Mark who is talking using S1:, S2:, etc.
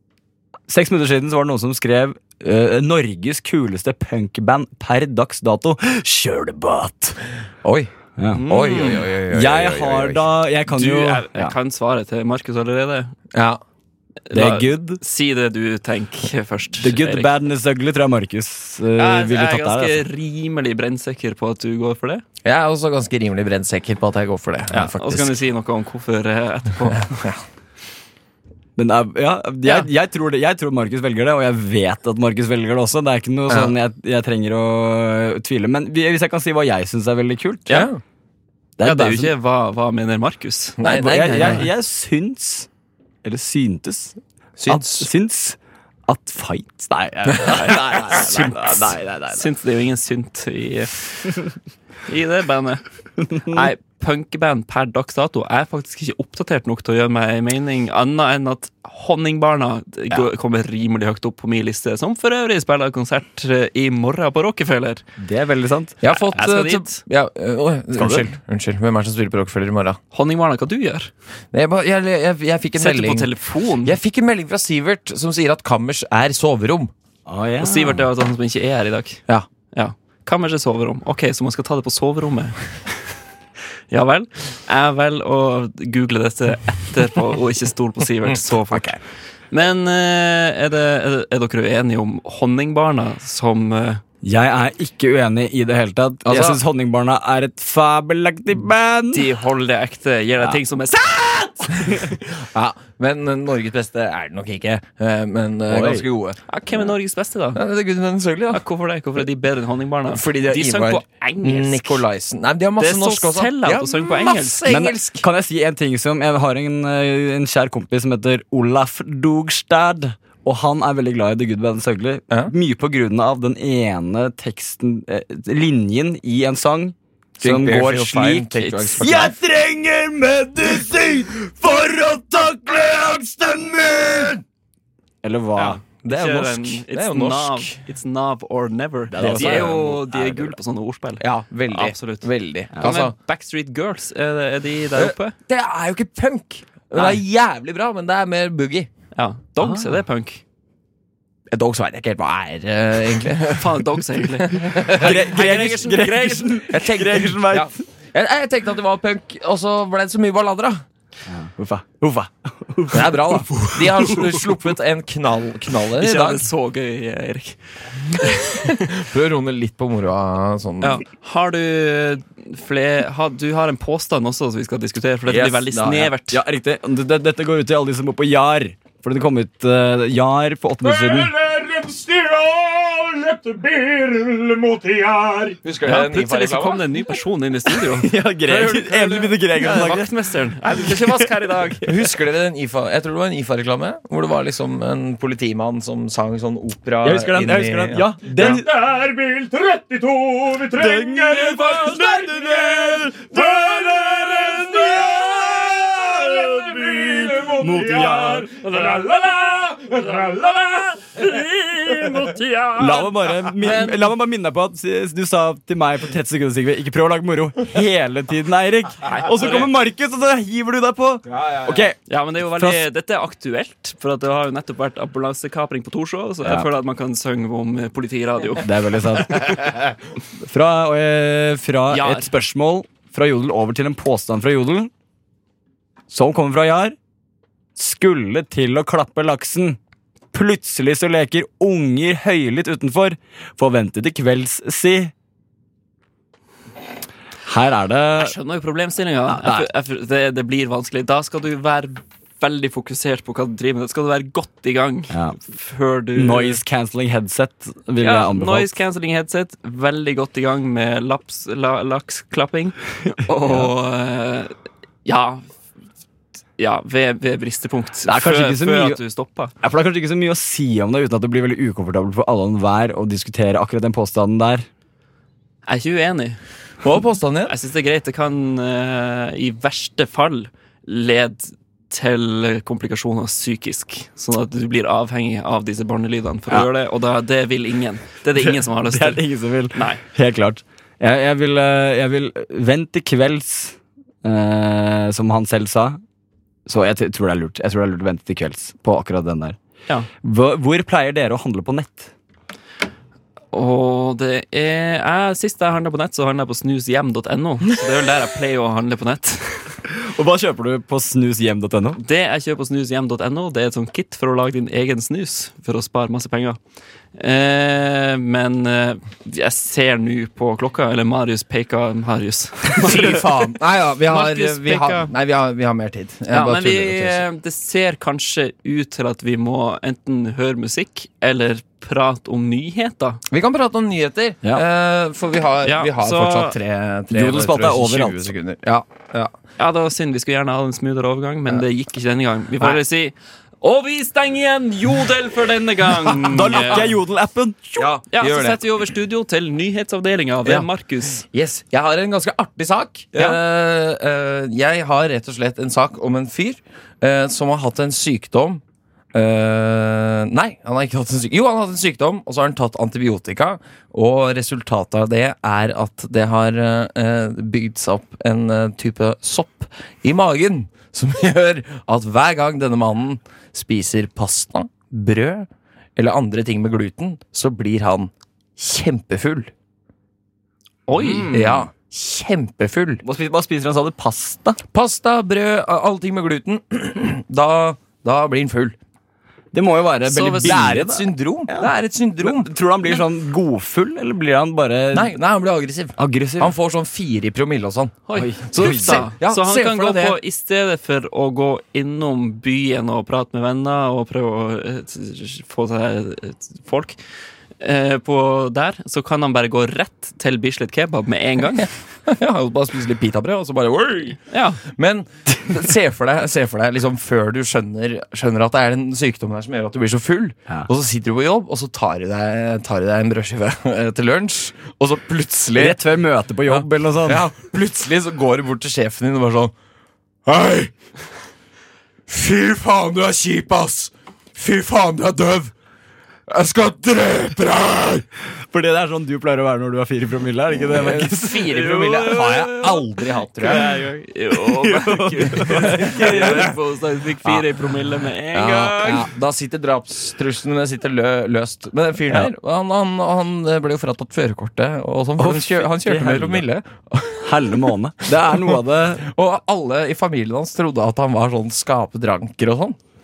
S1: Seks minutter siden så var det noen som skrev eh, Norges kuleste punkband per dags dato. Kjølebåt!
S2: Oi.
S1: Ja.
S2: Oi, oi, oi, oi, oi,
S1: Jeg
S2: oi, oi,
S1: har
S2: oi.
S1: da Jeg kan
S3: Du
S1: jo
S3: jeg, jeg
S1: ja.
S3: kan svaret til Markus allerede.
S2: ja.
S1: Det er
S3: La-
S1: good.
S3: Si det du tenker først.
S1: The good,
S3: Eirik.
S1: bad and is ugly, tror jeg Markus eh,
S3: Jeg, jeg
S1: ville
S3: er
S1: tatt der.
S3: ganske
S1: Altså.
S3: rimelig brennsikker på at du går for det.
S2: Jeg er også ganske rimelig brennsikker på at jeg går for det.
S3: Ja, og så kan
S2: faktisk.
S3: du si noe om hvorfor eh, etterpå.
S1: Men eh, ja, jeg, jeg tror, det- jeg tror Markus velger det, og jeg vet at Markus velger det også. Det er ikke noe
S2: Ja.
S1: sånn jeg, jeg trenger å øh, tvile. Men vi- hvis jeg kan si hva jeg syns er veldig kult
S2: Ja.
S1: Det
S3: Ja, det er jo
S1: som-
S3: ikke hva, hva mener Markus?
S2: Nei, nei,
S1: jeg,
S2: nei,
S1: jeg,
S2: nei.
S1: jeg syns Eller syntes
S2: Syns.
S1: At, syns at fight Nei, nei, nei, nei, nei, nei, nei, nei, nei.
S3: Synt, det er jo ingen synt i, i det bandet. Nei, punkband per dags dato er faktisk ikke oppdatert nok til å gjøre meg en mening, annet enn at Honningbarna det går- kommer rimelig høyt opp på min liste, som for øvrig spiller konsert eh, i morgen på Rockefeller.
S1: Det er veldig sant
S2: Jeg har fått
S3: Jeg skal
S2: eh,
S3: dit.
S2: til- Ja, øh, oi, unnskyld. unnskyld. Hvem er det som spiller på Rockefeller i morgen?
S3: Honningbarna, hva du gjør?
S2: Nei, Jeg, bare- jeg, jeg, jeg fikk en
S3: Sitter på
S2: melding
S3: telefon?
S2: Jeg fikk en melding fra Sivert som sier at kammers er soverom.
S1: ah, ja.
S3: Og Sivert er jo sånn som ikke er her i dag.
S2: Ja.
S3: Ja. Kammers er soverom. Ok, så man skal ta det på soverommet. Ja vel. Jeg velger å google dette etterpå og ikke stole på Sivert så fort. Men eh, er, det, er, det, er dere uenige om Honningbarna som eh,
S1: Jeg er ikke uenig i det hele tatt Jeg
S2: Altså-
S1: synes Honningbarna er et fabelaktig band
S3: De holder det ekte, gir deg ting som er sånn, sant?
S2: Ja, men eh, Norges beste er det nok ikke. eh, Men eh,
S1: Oi.
S2: ganske gode.
S3: Ja, "Ah, hvem er Norges beste, da?
S2: Ja, det er Gud, men selvfølgelig,
S3: Ja,
S2: da.
S3: hvorfor det? Hvorfor er de bedre enn Honningbarna?
S2: Fordi de har
S3: sang
S2: Ivar
S3: på engelsk.
S2: Nikolaisen. Nei, de har masse
S3: Det er så
S2: norsk også.
S3: sellout
S2: De har
S3: å synge på engelsk.
S2: Masse
S1: Men
S2: engelsk.
S1: kan jeg si en ting som Jeg har en, eh, en kjær kompis som heter Olaf Dogstad Og han er veldig glad i The Good Band Søgler
S2: Ja.
S1: Mye på grunn av den ene teksten eh, Linjen i en sang Som går slik
S2: Jeg
S1: trenger medisin for å takle angsten min! Eller hva?
S2: Det er jo
S3: Kjør en
S2: norsk. Det
S3: It's
S2: er jo norsk.
S3: Nav, it's nav or never.
S1: er
S3: de
S1: også-
S3: er jo de er gull på sånne ordspill.
S2: Ja, veldig.
S3: Absolutt.
S2: Veldig.
S3: Hva med
S2: Altså, Eh,
S3: Backstreet Girls? Er, det, er de der oppe?
S2: det er jo ikke punk. Det er jævlig bra, men det er mer boogie.
S3: Ah. Ja. Dogs, er det punk?
S2: Dogs veit jeg ikke helt hva er, eh, egentlig.
S3: Faen, dogs, egentlig.
S1: Gregersen, Gregersen,
S2: Jeg tenkte,
S1: Gregersen veit.
S2: Ja. Jeg, jeg tenkte at det var punk, og så ble det så mye ballader, da.
S1: Huffa, huffa.
S2: Det er bra, da. De har sl- sluppet en knall, knaller i
S3: Ikke hadde
S2: dag.
S3: det så gøy, Erik.
S2: Prøv å roe litt på moroa sånn.
S3: Ja. Har du flere ha, Du har en påstand også som vi skal diskutere, for dette
S2: Yes,
S3: blir veldig
S2: da, ja.
S3: snevert.
S1: Ja, riktig. D- d- Dette går ut til alle de som bor på Jar. For den kom ut eh, Jar for åtte minutter siden.
S2: Husker
S3: Ja,
S2: dere den
S3: plutselig så kom
S2: Nifa-reklama?
S3: det en ny person inn i studio.
S1: Ja, Greger, Endelig begynte Greger å
S3: Ja,
S1: snakke.
S3: Vaktmesteren. Jeg blir ikke vask her i dag.
S2: Husker dere den IFA? Jeg tror det var en IFA-reklame. Hvor det var liksom en politimann som sang sånn opera.
S1: Jeg husker den. jeg
S2: inni-
S1: husker den Ja, den
S4: Der bil 32, vi trenger en forsterker! Der er en bil mot jar! Tra-la-la, tra-la-la, vi mot jar!
S1: La meg, bare, min, la meg bare minne deg på at s- du sa til meg for 30 sekunder Sigve Ikke prøv å lage moro hele tiden, Eirik. Og så kommer Markus, og så hiver du deg på. Ok,
S3: Ja, men det er jo veldig, Dette er aktuelt, for at det har jo nettopp vært ambulansekapring på Torshov. Så jeg
S1: Ja.
S3: føler at man kan synge om eh, politiradio.
S1: Det er veldig sant. Fra, eh, fra
S3: Jar.
S1: et spørsmål fra Jodel over til en påstand fra Jodel, som kommer fra Jar. Skulle til å klappe laksen. Plutselig så leker unger høylytt utenfor. Forventet til kvelds, si. Her er det
S3: Skjønner jo problemstillinga. Jeg f- jeg f- Det, det blir vanskelig. Da skal du være veldig fokusert på hva du driver med. Da skal du være godt i gang
S1: ja.
S3: før du
S1: Noise cancelling headset vil jeg
S3: Ja,
S1: anbefale.
S3: noise cancelling headset. Veldig godt i gang med laps, la, laksklapping. Og eh, ja Ja, ved, ved bristepunkt.
S1: er kanskje
S3: før,
S1: ikke så
S3: før
S1: mye-
S3: at du stopper.
S1: Ja, for Det er kanskje ikke så mye å si om det uten at det blir veldig ukomfortabelt for alle og enhver å diskutere akkurat den påstanden der.
S3: Jeg er ikke uenig.
S2: Hva var påstanden igjen?
S3: Jeg syns det er greit. Det kan eh, i verste fall lede til komplikasjoner psykisk, sånn at du blir avhengig av disse barnelydene for å gjøre det, og da, det vil ingen. Det er det ingen som har lyst
S1: Det er
S3: til.
S1: det ingen som vil.
S3: Nei.
S1: Helt klart. Jeg, jeg, vil, eh, jeg vil vente til kvelds, eh, som han selv sa. Så jeg t- tror det er lurt Jeg tror det er lurt å vente til kvelds på akkurat den der.
S3: Ja.
S1: Hvor, hvor pleier dere å handle på nett?
S3: Og det er jeg, Sist jeg handla på nett, så handla jeg på snushjem.no. Så det er vel der jeg pleier å handle på nett.
S1: Og hva kjøper du på snushjem.no?
S3: Det jeg kjøper på snushjem.no, det er et sånt kit for å lage din egen snus for å spare masse penger. Eh, men eh, jeg ser nå på klokka, eller Marius peker Marius.
S2: Fy faen. Nei ja, vi har,
S3: Markus
S2: vi har,
S3: Pekka.
S2: nei, vi har, vi har mer tid. Jeg
S3: Ja,
S2: bare
S3: men vi, eh,
S2: tuller og tøyser.
S3: det ser kanskje ut til at vi må enten høre musikk eller prate om nyheter.
S2: vi kan prate om nyheter, eh, for vi har,
S3: Ja,
S2: vi har
S3: så-
S2: fortsatt tre, tre
S1: Jodelspalte er
S2: jeg tror,
S1: overalt.
S2: 20 sekunder. Ja, ja.
S3: Ja, det var synd. Vi skulle gjerne hatt en smoothere overgang, men det gikk ikke denne gang. Vi får heller si Og vi stenger igjen Jodel for denne gang!
S2: Mm,
S1: Da lukker jeg Jodel-appen!
S2: ja,
S3: Ja, så
S2: gjør det.
S3: setter vi over studio til nyhetsavdelinga ved
S2: Ja.
S3: Markus.
S2: Yes, Jeg har en ganske artig sak.
S3: Ja.
S2: Eh, eh, jeg har rett og slett en sak om en fyr eh, som har hatt en sykdom Eh, Nei, han har ikke hatt en sykdom. Jo, han har hatt en sykdom, og så har han tatt antibiotika. Og resultatet av det er at det har eh, eh, bygd seg opp en eh, type sopp i magen som gjør at hver gang denne mannen spiser pasta, brød eller andre ting med gluten, så blir han kjempefull.
S3: Oi!
S1: Mm.
S2: Ja, kjempefull.
S1: Hva spiser, hva spiser han, sa du? Pasta?
S2: Pasta, brød, allting med gluten. Da, da blir den full.
S1: Det må jo være
S2: Så
S1: veldig
S2: hvis- det er
S1: billig.
S2: et
S1: da.
S2: syndrom. Det er et syndrom.
S1: Tror du han blir sånn godfull, eller blir han bare
S2: Nei, nei, han blir aggressiv.
S1: aggressiv?
S2: Han får sånn fire i promille og sånn.
S3: Oi.
S2: Så,
S3: Uff da.
S2: ja,
S3: så han
S2: se
S3: kan
S2: for
S3: gå
S2: deg det.
S3: på I stedet for å gå innom byen og prate med venner og prøve å eh, t- få seg eh, t- folk eh, på der, så kan han bare gå rett til Bislett Kebab med en gang.
S2: Ja, og bare spise litt pitabrød, og så bare Oi!
S3: Ja,
S2: Men se for deg, se for deg liksom før du skjønner, skjønner at det er den sykdommen her som gjør at du blir så full,
S1: Ja.
S2: og så sitter du på jobb, og så tar du deg, tar du deg en brødskive eh, til lunsj, og så plutselig
S1: Rett før møtet på jobb, eller noe sånt?
S2: Ja, plutselig så går du bort til sjefen din og bare sånn Hei! Fy faen, du er kjip, ass! Fy faen, du er døv! Jeg skal drepe deg!
S1: Fordi det er sånn du pleier å være når du har fire promille, er det ikke det? Markus?
S2: Fire promille har jeg aldri hatt, tror jeg.
S3: Jo, Markus. Fikk fire i promille med en
S2: Ja,
S3: gang.
S2: ja. Da sitter drapstruslene den sitter lø løst. Men den fyren her, han, han, han ble jo fratatt førerkortet. og sånn, for Han, kjø han kjørte med promille.
S1: Helle måne. Det er noe av det
S2: Og alle i familien hans trodde at han var sånn skapedranker og sånn.